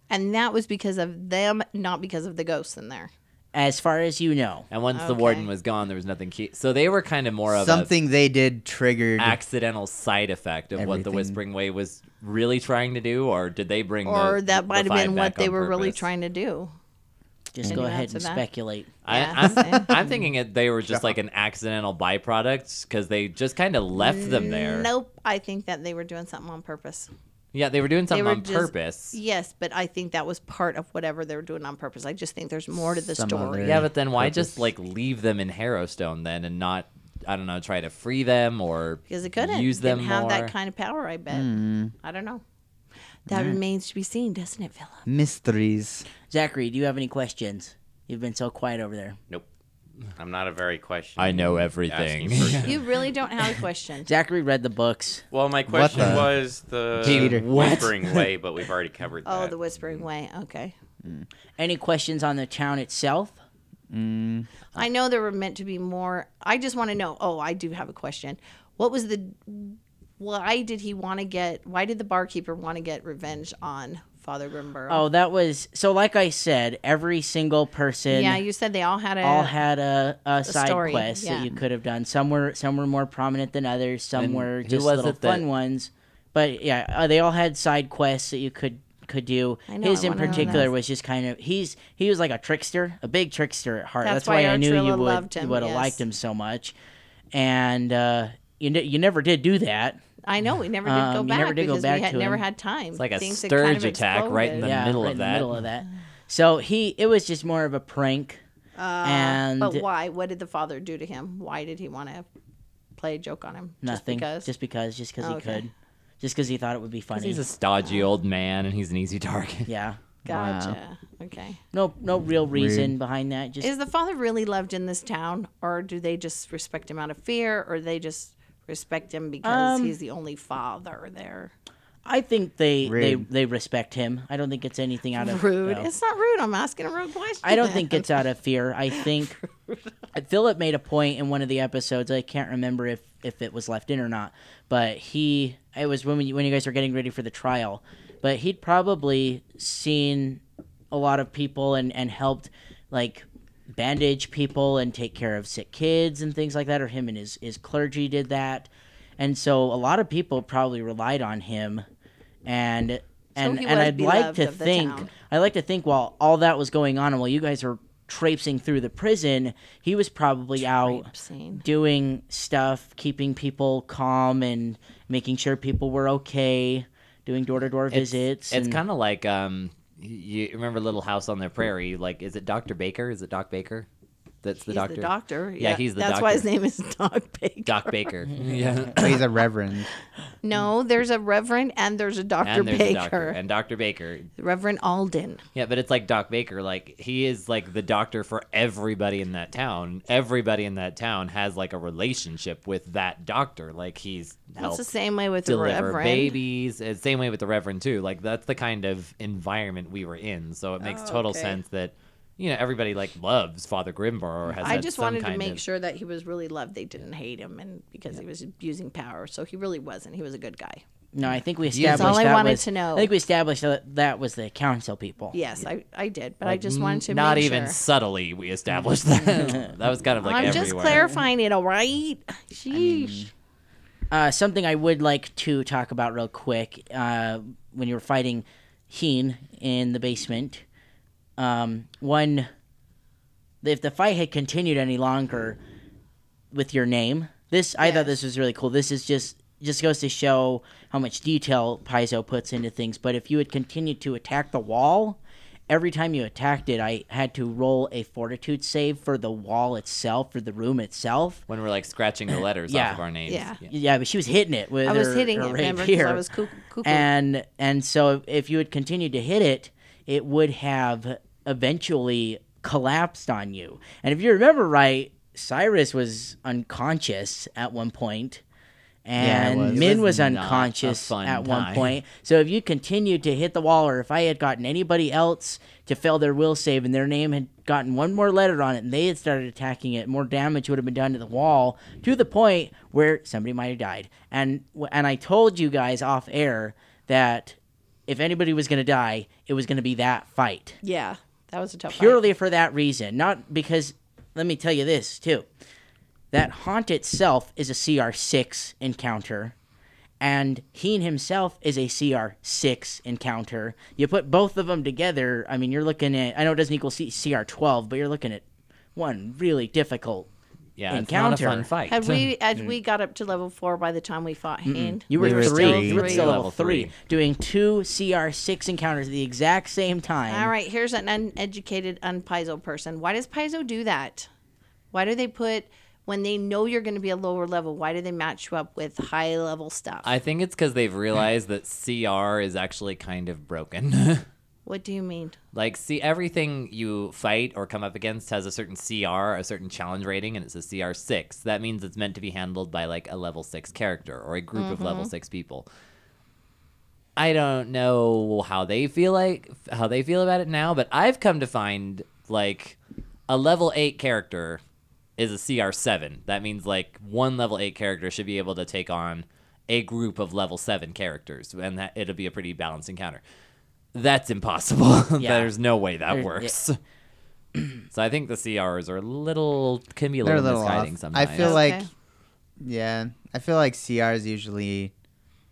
And that was because of them, not because of the ghosts in there. As far as you know, and once the okay. warden was gone, there was nothing. Key- so they were kind of more of a Something they did triggered. accidental side effect of what the Everything. Whispering Way was really trying to do, or did they bring or the, that the might have five been back what they on were really purpose? trying to do. just Can go you ahead answer and that? speculate. I, Yeah, I'm, same. I'm thinking it, they were just like an accidental byproduct because they just kind of left them there. Nope. I think that they were doing something on purpose. Yeah, they were doing something were on just- purpose. Yes, but I think that was part of whatever they were doing on purpose. I just think there's more to the Some story. other- Yeah, but then why just Purpose. like leave them in Harrowstone then and not I don't know try to free them or Because it couldn't. use them Didn't have more. that kind of power, I bet. I don't know. That remains to be seen, doesn't it, Philip? mysteries. Zachary, do you have any questions? You've been so quiet over there. Nope. I'm not a very question. I know asking everything. person. You really don't have a question. Zachary read the books. Well, my question the- was the Cheater. What? whispering way, but we've already covered that. Oh, the Whispering Way. Okay. Any questions on the town itself? I know there were meant to be more. I just want to know. Oh, I do have a question. What was the. Why did he want to get. Why did the barkeeper want to get revenge on Father Grimborough? Oh, that was so. Like I said, every single person. yeah, you said they all had a. all had a, a, side story, quest yeah. that you could have done. Some were some were more prominent than others. Some And were who just was little it that- fun ones. But yeah, uh, they all had side quests that you could could do. I know, His I in wanna know particular this. was just kind of he's he was like a trickster, a big trickster at heart. That's That's, why why, I knew you Artrilla would loved you him, would have yes. liked him so much. And uh, you ne- you never did do that. I know. We never did Um, go you back never did go because back we had to never him. had time. It's like a had kind of Sturge attack right in the exploded. yeah, middle right of in the that. middle of that. So he it was just more of a prank. and Uh, But why? What did the father do to him? Why did he want to play a joke on him? Nothing. Just because? Oh, Just because. Just 'cause he Okay. could. Just because he thought it would be funny. He's a stodgy old man and he's an easy target. yeah. gotcha. Okay. No, no real reason behind that. Just Is the father really loved in this town, or do they just respect him out of fear, or they just respect him because he's the only father there? I think they, they Rude. they respect him. I don't think it's anything out of Rude. no. It's not rude. I'm asking a rude question. I don't think it's out of fear. I think Philip made a point in one of the episodes. I can't remember if, if it was left in or not, but he it was when we, when you guys were getting ready for the trial. But he'd probably seen a lot of people and and helped like bandage people and take care of sick kids and things like that. Or him and his his clergy did that, and so a lot of people probably relied on him, and and he and was I'd like beloved to of the think town. I like to think while all that was going on and while you guys were traipsing through the prison, he was probably out Scene. doing stuff, keeping people calm and making sure people were okay, doing door to door It's- visits. It's and- kind of like um, you remember Little House on the Prairie? Like, is it Doctor Baker? Is it Doc Baker? That's the He's doctor. the doctor. Yeah, he's the That's doctor. why his name is Doc Baker. Doc Baker. yeah. He's a reverend. No, there's a Reverend and there's a Doctor And there's a doctor. Baker. And Doctor Baker. Reverend Alden. Yeah, but it's like Doc Baker. Like he is like the doctor for everybody in that town. Everybody in that town has like a relationship with that doctor. Like he's That's helped the same way with the deliver Reverend. babies. Uh, Same way with the Reverend too. Like that's the kind of environment we were in. So it makes Oh, total okay. sense that you know everybody like loves Father Grimbar or has. I had just some wanted to kind make of- sure that he was really loved. They didn't hate him, and because he was abusing power, so he really wasn't. He was a good guy. no, I think we established That's all I that wanted was- to know. I think we established that that was the council people. Yes, I, I did, but I just wanted to Not make even sure. subtly, we established that. that was kind of like I'm everywhere. just clarifying it, all right? Sheesh. Uh, something I would like to talk about real quick. Uh, when you were fighting Heen in the basement, um, one, if the fight had continued any longer with your name, this I thought this was really cool. This is just just goes to show how much detail Paizo puts into things. But if you had continued to attack the wall, every time you attacked it, I had to roll a fortitude save for the wall itself, for the room itself. when we're like scratching the letters Yeah. off of our names. Yeah. Yeah, but she was hitting it with I was her- hitting her it, right remember? 'Cause here. I was cuckoo. cuckoo. and and so if you had continued to hit it, it would have eventually collapsed on you. And if you remember right, Cyrus was unconscious at one point, I and was. It Min was was not a unconscious fun at time. one point. So if you continued to hit the wall, or if I had gotten anybody else to fail their will save, and their name had gotten one more letter on it, and they had started attacking it, more damage would have been done to the wall to the point where somebody might have died. And w- and I told you guys off air that if anybody was going to die, it was going to be that fight yeah, that was a tough one. purely for that reason, not because. Let me tell you this too. That haunt itself is a CR6 encounter, and Heen himself is a CR6 encounter. You put both of them together. I mean, you're looking at. I know it doesn't equal C- CR12, but you're looking at one really difficult. Yeah, it's Encounter. not a fun fight. Had we, as we got up to level four by the time we fought Hand, Mm. You were, three. still You were still level Level three, three. doing two CR6 encounters at the exact same time. All right, here's an uneducated unpaizo person. Why does paizo do that? Why do they put when they know you're going to be a lower level? Why do they match you up with high level stuff? I think it's because they've realized that CR is actually kind of broken. what do you mean? Like, see, everything you fight or come up against has a certain CR, a certain challenge rating, and it's a CR six. That means it's meant to be handled by like a level six character or a group of level six people. I don't know how they feel like how they feel about it now, but I've come to find like a level eight character is a CR seven. That means like one level eight character should be able to take on a group of level seven characters, and that it'll be a pretty balanced encounter. That's impossible. Yeah. There's no way that There- works. so I think the CRs are a little can be a They're little, a little misguiding off. I sometimes. feel Okay. like, yeah, I feel like CRs usually